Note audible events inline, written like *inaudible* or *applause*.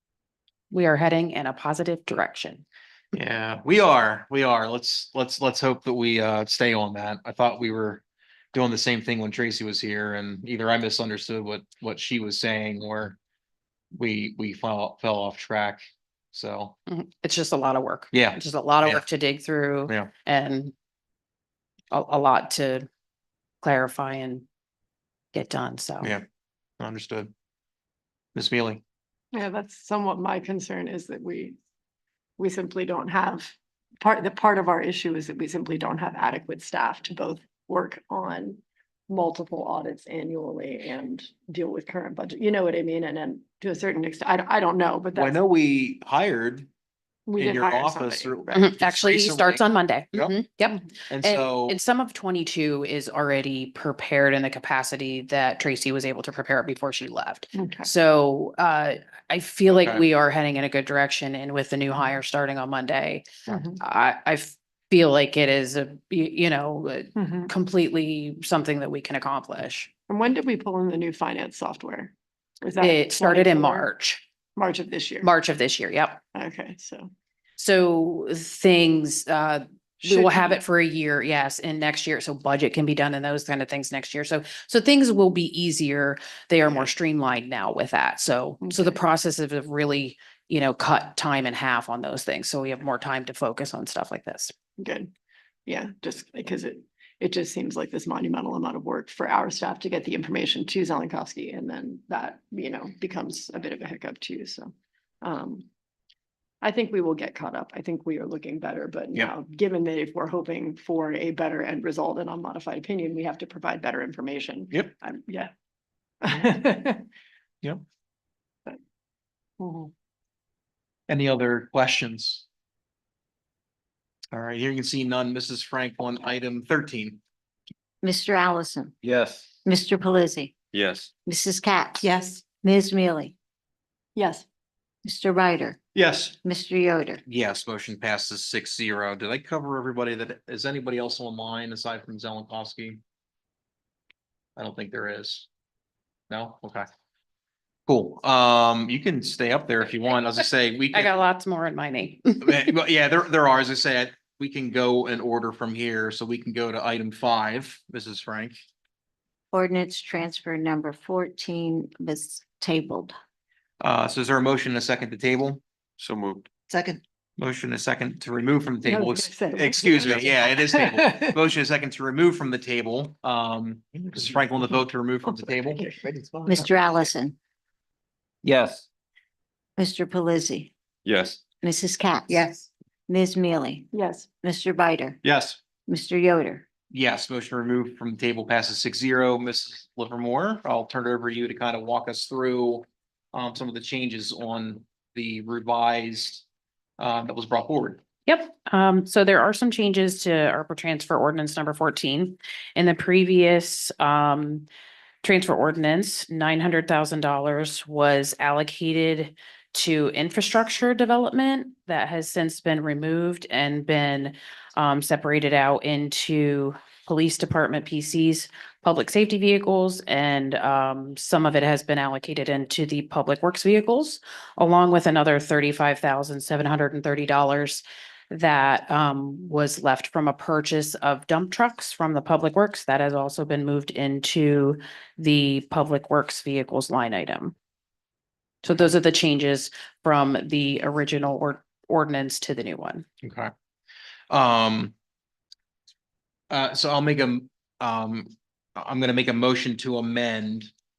We are heading in a positive direction. yeah, we are, we are. Let's, let's, let's hope that we uh stay on that. I thought we were doing the same thing when Tracy was here and either I misunderstood what, what she was saying or we, we fell, fell off track. So, Mhm. It's just a lot of work. yeah, It's just a lot of Yeah. work to dig through. Yeah. And a, a lot to clarify and get done. So. Yeah. understood. Ms. Mealy, Yeah, that's somewhat my concern is that we, we simply don't have, part, the part of our issue is that we simply don't have adequate staff to both work on multiple audits annually and deal with current budget, you know what I mean? And then to a certain extent, I, don't- I don't know, but Well, I that's. know we hired we in did your hire office. through- *laughs* somebody. Mhm. just Actually, he starts recently, on Monday. Yep. Mhm. Yep. And And- so, And some of twenty-two is already prepared in the capacity that Tracy was able to prepare it before she left. Okay. So uh, I feel like Okay. we are heading in a good direction and with the new hire starting on Monday, Mhm. I, I feel like it is a, you, you know, uh, Mhm. completely something that we can accomplish. And when did we pull in the new finance software? Was that It started in 24? March, March of this year. March of this year. Yep. Okay, so. So things, uh, we should will have be- it for a year, yes, and next year, so budget can be done and those kind of things next year. So, so things will be easier. They are more Okay. streamlined now with that. So, so the Okay. processes have really, you know, cut time in half on those things. So we have more time to focus on stuff like this. Good. Yeah, just because it, it just seems like this monumental amount of work for our staff to get the information to Zelenkovsky and then that, you know, becomes a bit of a hiccup too, so. Um, I think we will get caught up. I think we are looking better, but Yeah. now, given that if we're hoping for a better end result and unmodified opinion, we have to provide better information. Yep. Um, yeah. *laughs* Yep. But- Mhm. Any other questions? All right, here you can see none. Mrs. Frank on item thirteen. Mr. Allison, Yes. Mr. Pelisi, Yes. Mrs. Katz. Yes. Ms. Mealy, Yes. Mr. Ryder, Yes. Mr. Yoder. Yes, motion passes six zero. Did I cover everybody that, is anybody else online aside from Zelenkovsky? I don't think there is. No? Okay. Cool. Um, you can stay up there if you want. As I say, we. *laughs* I can. got lots more in my name. Yeah, well, yeah, there, there are, as I said, we can go in order from here, so we can go to item five, Mrs. Frank. Ordinance transfer number fourteen was tabled. Uh, so is there a motion and a second to table? So moved. Second. Motion and a second to remove from the No, table. you Ex- said it. Excuse me, yeah, it is table. Motion and a second to remove from the table. Um, Mrs. Frank on the vote to remove from the table? Mr. Allison, Yes. Mr. Pelisi, Yes. Mrs. Katz. Yes. Ms. Mealy, Yes, Mr. Ryder, Yes. Mr. Yoder. Yes, motion removed from the table passes six zero. Mrs. Livermore, I'll turn it over to you to kind of walk us through um, some of the changes on the revised uh, that was brought forward. Yep, um, so there are some changes to ARPA transfer ordinance number fourteen. In the previous, um, transfer ordinance, nine hundred thousand dollars was allocated to infrastructure development that has since been removed and been, um, separated out into police department PCs, public safety vehicles, and, um, some of it has been allocated into the public works vehicles, along with another thirty-five thousand, seven hundred and thirty dollars that um was left from a purchase of dump trucks from the Public Works. That has also been moved into the Public Works Vehicles line item. So those are the changes from the original or ordinance to the new one. Okay. Um. Uh, so I'll make a, m- um, I- I'm gonna make a motion to amend.